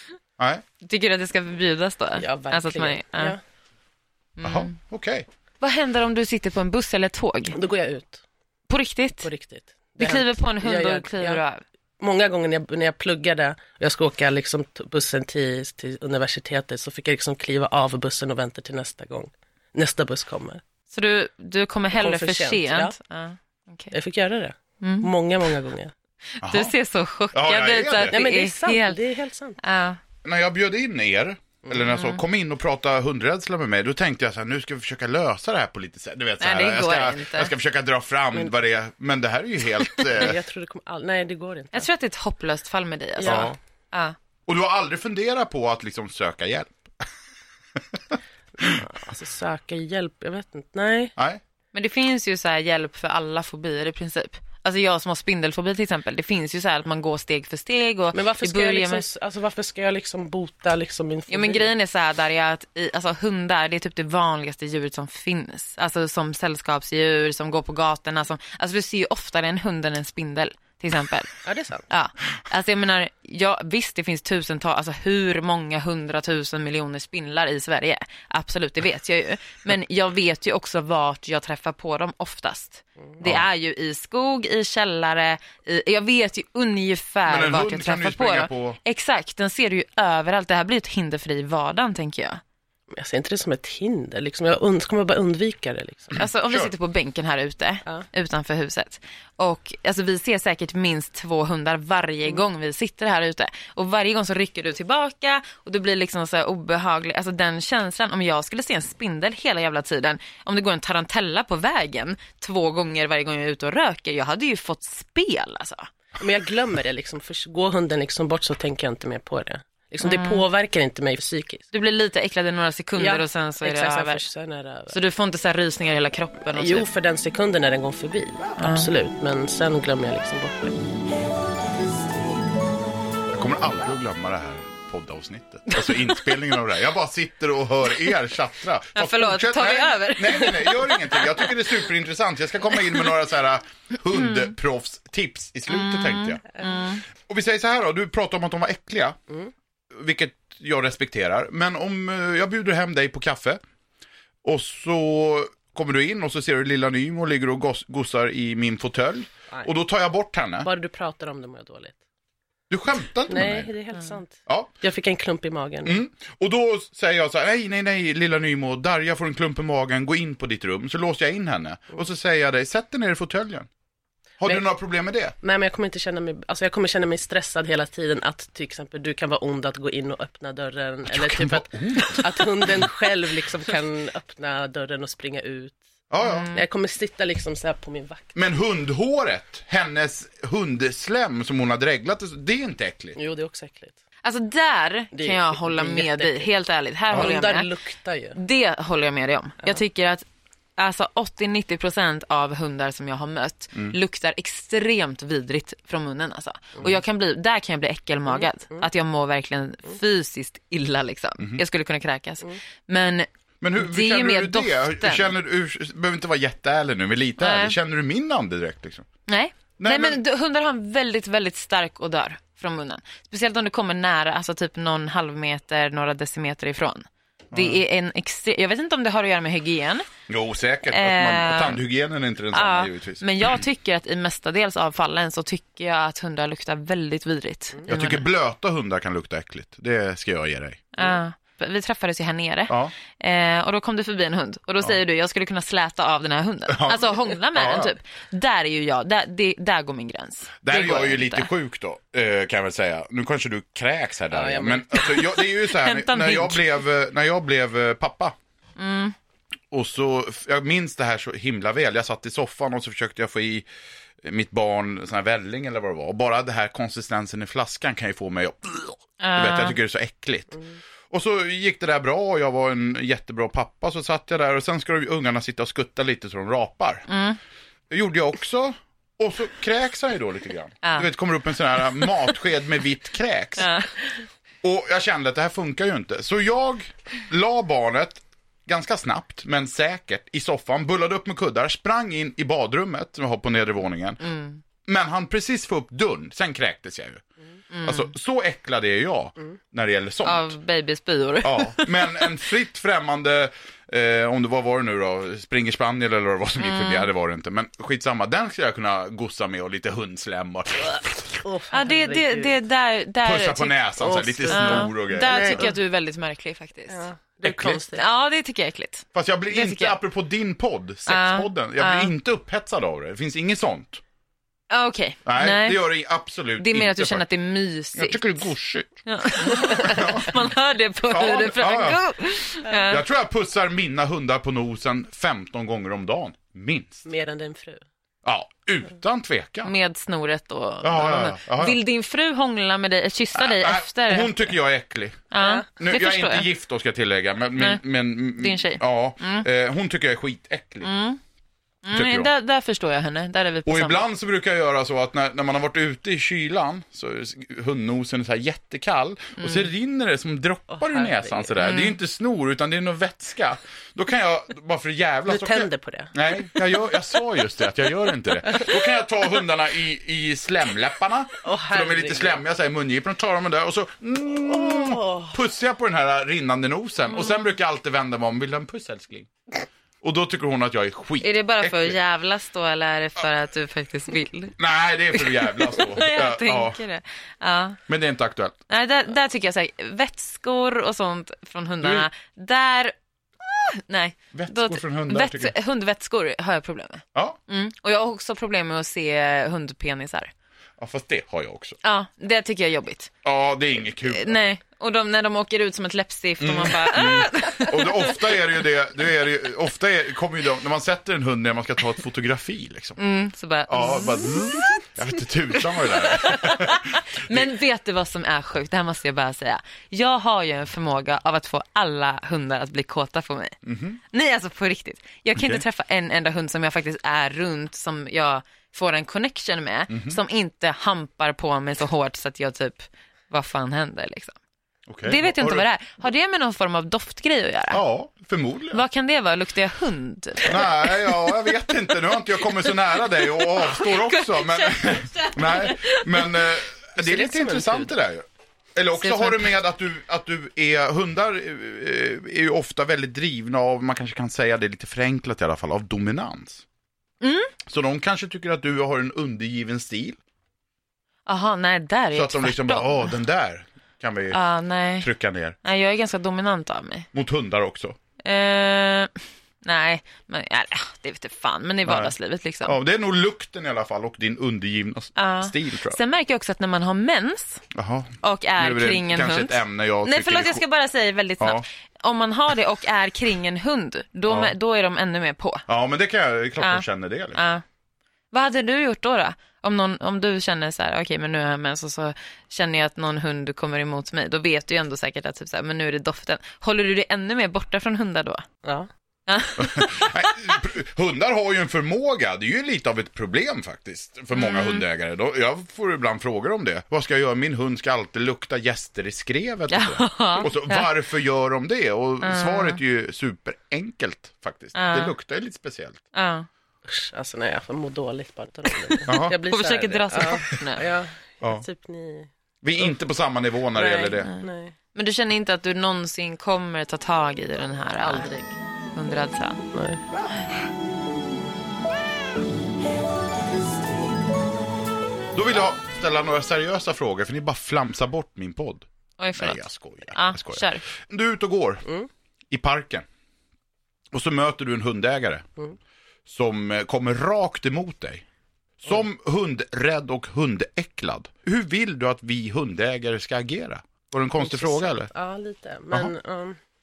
Nej, Tycker du att det ska förbjudas då? Ja, verkligen. Alltså att man, ja. ja. Mm. jaha, okej. Vad händer om du sitter på en buss eller ett tåg? Då går jag ut, På riktigt? på riktigt. Du Det har kliver hänt. på en hund Jag gör- och kliver ja. av. Många gånger när jag, när jag pluggade och jag skulle åka liksom t- bussen till, till universitetet så fick jag liksom kliva av bussen och vänta till nästa gång. Nästa buss kommer. Så du, du kommer hellre för för sent? sent, Ja. okej. Jag fick göra det. Mm. Många, många gånger. Jaha. Du ser så chockad Ja, jag är ut. så det. att Nej men det är sant, helt- det är helt sant. Ja. När jag bjöd in er, eller när jag Mm. så, kom in och prata hundrädsla med mig, då tänkte jag så här, nu ska vi försöka lösa det här på lite sätt. Du vet, så Nej, här, det jag, går ska, inte. Mm. jag ska försöka dra fram vad det är, men det här är ju helt... Nej, Eh, Jag tror det kommer all... Nej, det går inte. Jag tror att det är ett hopplöst fall med dig. Alltså. ja. Ja. Ja. Och du har aldrig funderat på att liksom söka hjälp? Alltså söka hjälp, jag vet inte. Nej. Nej? Men det finns ju så här hjälp för alla fobier i princip. Alltså jag som har spindelfobi till exempel, det finns ju så här att man går steg för steg och Men varför i ska, jag början- liksom, alltså, varför ska jag liksom bota liksom min fobi? Ja men grejen är så här Darja, att i, alltså, hundar det är typ det vanligaste djuret som finns. Alltså som sällskapsdjur, som går på gatorna. Som, alltså du ser ju oftare en hund än en spindel till exempel. Ja, det är sant. Ja. Alltså jag menar, ja, visst det finns tusentals, alltså hur många hundratusen miljoner spindlar i Sverige? Absolut, det vet jag ju. Men jag vet ju också vart jag träffar på dem oftast. Det är ju i skog, i källare, i, jag vet ju Men ungefär en vart hund jag kan du träffar ju på springa dem. på. Exakt, den ser du ju överallt. Det här blir ju ett hinder för dig i vardagen tänker jag. Men Jag ser inte det som ett hinder, liksom. jag und- kommer bara undvika det. Liksom. Alltså om vi Kör. sitter på bänken här ute Ja. utanför huset och alltså, vi ser säkert minst två hundar varje Mm. gång vi sitter här ute och varje gång så rycker du tillbaka och du blir liksom så här obehaglig, alltså den känslan om jag skulle se en spindel hela jävla tiden, om det går en tarantella på vägen två gånger varje gång jag är ute och röker, jag hade ju fått spel alltså. Men jag glömmer det, liksom. Först går hunden liksom bort så tänker jag inte mer på det. Liksom, Det påverkar inte mig psykiskt. Du blir lite äcklad i några sekunder och sen så Mm. är exakt, det så över. först, sen är det över. Så du får inte så här rysningar i hela kroppen och Jo, typ. för den sekunden när den går förbi. Absolut. Men sen glömmer jag liksom bort det. Jag kommer aldrig att glömma det här poddavsnittet. Alltså inspelningen av det här. Jag bara sitter och hör er tjattra. Ja, Och förlåt. fortsätt- Tar vi nej, över? Nej, nej, nej, gör ingenting. Jag tycker det är superintressant. Jag ska komma in med några så här eh, Mm. hundproffstips i slutet tänkte jag. Och vi säger så här då, du pratade om att de var äckliga. Mm. Vilket jag respekterar. Men om eh, jag bjuder hem dig på kaffe. Och så kommer du in och så ser du lilla Nemo ligger och gos- gossar i min fåtölj. Aj. Och då tar jag bort henne. Bara du pratar om det mår jag dåligt. Du skämtar inte Nej, med mig? det är helt sant. Ja. Jag fick en klump i magen. Mm. Och då säger jag så här, nej, nej, nej, lilla Nymo, Darja får en klump i magen, gå in på ditt rum. Så låser jag in henne. Och så säger jag dig, sätt dig ner i fåtöljen. Har du Men- några problem med det? Nej men jag kommer inte känna mig, alltså jag kommer känna mig stressad hela tiden att till exempel du kan vara ond att gå in och öppna dörren. Eller kan typ att, att hunden själv liksom kan öppna dörren och springa ut. Ja, ja. Mm. Nej, Jag kommer sitta liksom så här på min vakt. Men hundhåret, hennes hundslem som hon har dreglat, det är inte äckligt. Jo det är också äckligt. Alltså där Det är- kan jag hålla det är med dig, jätteäckligt. helt ärligt. Här håller jag Hundar med. luktar ju. Det håller jag med dig om. Jag tycker att alltså 80-90% av hundar som jag har mött luktar extremt vidrigt från munnen. Alltså. Och jag kan bli, där kan jag bli äckelmagad. Att jag mår verkligen fysiskt illa. Liksom. Jag skulle kunna kräkas. Men Men hur, Det är känner mer du doften. det? Känner du, ur- behöver inte vara jätteärlig nu, men lite Nej. ärlig. Känner du min andedräkt liksom? nej, Nej, nej, men... men- du- hundar har en väldigt, väldigt stark odör från munnen. Speciellt om du kommer nära, alltså typ någon halvmeter, några decimeter ifrån. Det är en extre- jag vet inte om det har att göra med hygien. Jo, säkert. Att man, Eh, och tandhygienen är inte densamma Ja, givetvis. men jag tycker att i mestadels av fallen så tycker jag att hundar luktar väldigt vidrigt. i Jag tycker munnen. blöta hundar kan lukta äckligt. Det ska jag ge dig. Ja. Vi träffades ju här nere Ja. eh, och då kom det förbi en hund och då säger du jag skulle kunna släta av den här hunden. Ja. Alltså hångla med Ja, den ja. typ. Där är ju jag, där, det, där går min gräns. Där Det är går jag ju lite inte. sjuk då, eh, kan jag väl säga. Nu kanske du kräks här där, Ja, jag men alltså, jag, det är ju så här, Hämta en Mm. när jag hink. blev, eh, när jag blev eh, pappa, och så, jag minns det här så himla väl, jag satt i soffan och så försökte jag få i eh, mitt barn sån här välling eller vad det var, och bara det här konsistensen i flaskan kan ju få mig att, du Ah. vet, jag tycker det är så äckligt. Mm. Och så gick det där bra och jag var en jättebra pappa, så satt jag där och sen ska ju ungarna sitta och skutta lite så de rapar. Det gjorde jag också. Och så kräks han ju då lite grann. Ja. Du vet, kommer upp en sån här matsked med vitt kräks. Ja. Och jag kände att det här funkar ju inte. Så jag la barnet ganska snabbt, men säkert, i soffan, bullade upp med kuddar, sprang in i badrummet som jag har på nedre våningen. Mm. Men han precis få upp dörren, sen kräktes jag ju. Alltså, så äcklad är jag när det gäller sånt. Mm. Av babyspyor. Ja, men en fritt främmande, eh, om det var, var det nu då, springer spaniel eller vad som gick Mm. förbi, ja, det var det inte. Men skitsamma, den skulle jag kunna gossa med och lite hundslem och Åh, Ja, det, det, herregud. det är där, där pussa på tyck- näsan, så här, lite Ja, snor och grejer. Där tycker jag att du är väldigt märklig faktiskt. Ja, Ja, det är Äckligt. konstigt. det tycker jag är äckligt. Fast jag blir det tycker inte, jag. apropå din podd, sexpodden, jag blir Ja. inte upphetsad av det. Det finns inget sånt. Ja, Okej, Nej, det gör det absolut det är mer att inte du känner att det är faktiskt. Jag mysigt. tycker det är gosigt. Ja. Man hör det på hur det ja, framgår. Ja. Jag tror jag pussar mina hundar på nosen 15 gånger om dagen, minst. Mer än din fru. Ja, utan tvekan. Med snoret och... ja, ja, ja, ja. Vill din fru hångla med dig, eh, kyssa dig Äh, efter? Hon tycker jag är äcklig. ja, Nu, det jag är förstår inte jag. gift då ska jag tillägga, men, Nej. men, men mm, Din tjej. Mm. Ja, eh, hon tycker jag är skitäcklig. tycker Nej, hon. Mm, där, där förstår jag henne, där är vi på Och samma. ibland så brukar jag göra så att när, när man har varit ute i kylan så är s- hundnosen är så här jättekall och så Mm. rinner det som droppar ur herregud. näsan sådär. Det är ju inte snor utan det är någon vätska. Då kan jag, bara för att jävlas. Du då kan jag- tänder på det. Nej, jag, gör, jag sa just det, att jag gör inte det. Då kan jag ta hundarna i, i slemläpparna, Åh, för de är lite herregud. slemmiga så här i mungiporna, tar de den där och så mm, pussar jag på den här rinnande nosen. Och sen brukar jag alltid vända mig om, vill du ha en puss älskling? Och då tycker hon att jag är skit. Är det bara för att jävlas då eller är det för att du faktiskt vill? Nej, det är för att jävlas då. jag Ja, ja. tänker det. Ja. Men det är inte aktuellt. Nej, där, där tycker jag så här, vätskor och sånt från hundarna, där... Ah, nej. Vätskor från hundar, tycker Hundvätskor har jag problem med. Ja. Mm. Och jag har också problem med att se hundpenisar. ja, fast det har jag också. Ja, det tycker jag är jobbigt. Ja, det är inget kul. Eh, Nej, Och de, när de åker ut som ett läppstift och man Mm. bara... "Ah!" Och det, ofta är det ju det, det är det, ju- ofta är, kommer ju de, när man sätter en hund när man ska ta ett fotografi liksom. Mm, så bara, Ja, bara, zzz. jag vet inte tusan vad det där är. Men vet du vad som är sjukt? Det här måste jag bara säga. Jag har ju en förmåga av att få alla hundar att bli kåta på mig. Nej, alltså på riktigt. Jag Mhm. kan Okej. inte träffa en enda hund som jag faktiskt är runt, som jag får en connection med, Mhm. som inte hampar på mig så hårt så att jag typ, vad fan händer liksom? Okej. Det vet jag Har inte du- vad det är. Har det med någon form av doftgrej att göra? Ja, förmodligen. Vad kan det vara? Luktar jag hund? typ? Nej, ja, jag vet inte. Nu har inte jag kommit så nära dig och avstår också. Men, nej, men eh, det är ut lite som en intressant det där ju. Eller Ser också ut som har du en- med att du, att du är, hundar eh, är ju ofta väldigt drivna av, man kanske kan säga det lite förenklat i alla fall, av dominans. Mm. Så de kanske tycker att du har en undergiven stil. Jaha, nej, där är Så jag att de liksom bara, tvärtom. ja den där kan vi Ah, nej. trycka ner. nej, jag är ganska dominant av mig. Mot hundar också. Eh, nej, men ja, det vet jag fan, men i vardagslivet liksom. Ja, det är nog lukten i alla fall och din undergivna s- Ja. stil tror jag. Sen märker jag också att när man har mens Jaha. och är, det kring en kanske hund. ett ämne jag Nej tycker förlåt, är jag ska bara säga väldigt Ja. snabbt. Om man har det och är kring en hund, då, Ja. mä- då är de ännu mer på. Ja, men det kan jag, det är klart Ja. de känner det. Liksom. Ja. Vad hade du gjort då? då? Om, någon, om du känner så här, okej men nu är jag mens och så känner jag att någon hund kommer emot mig, då vet du ju ändå säkert att typ så här, men nu är det doften. Håller du dig ännu mer borta från hundar då? Ja. Nej, pr- hundar har ju en förmåga, det är ju lite av ett problem faktiskt för Mm. många hundägare. Då, jag får ibland frågor om det. Vad ska jag göra? Min hund ska alltid lukta gäster i skrevet. Och, så. Ja. och så, varför gör de det? Och svaret är ju superenkelt faktiskt. Det luktar ju lite speciellt. Ja. Usch, alltså nej, jag får må dåligt bara utav det. Jag blir Och så försöker här- dra sig ja. bort nu. Ja, Ja. typ ni... Vi är inte på samma nivå när det gäller det. Nej. Men du känner inte att du någonsin kommer ta tag i den här? Aldrig. Hundradsa. nej. Då vill jag ställa några seriösa frågor, för ni bara flamsar bort min podd. Oj, Nej, förlåt. jag skojar. Ja, jag skojar. kör. Du är ute och går Mm. i parken och så möter du en hundägare Mm. som eh, kommer rakt emot dig. Som hundrädd och hundäcklad. Hur vill du att vi hundägare ska agera? Var det en konstig fråga eller? Ja, lite. Men um,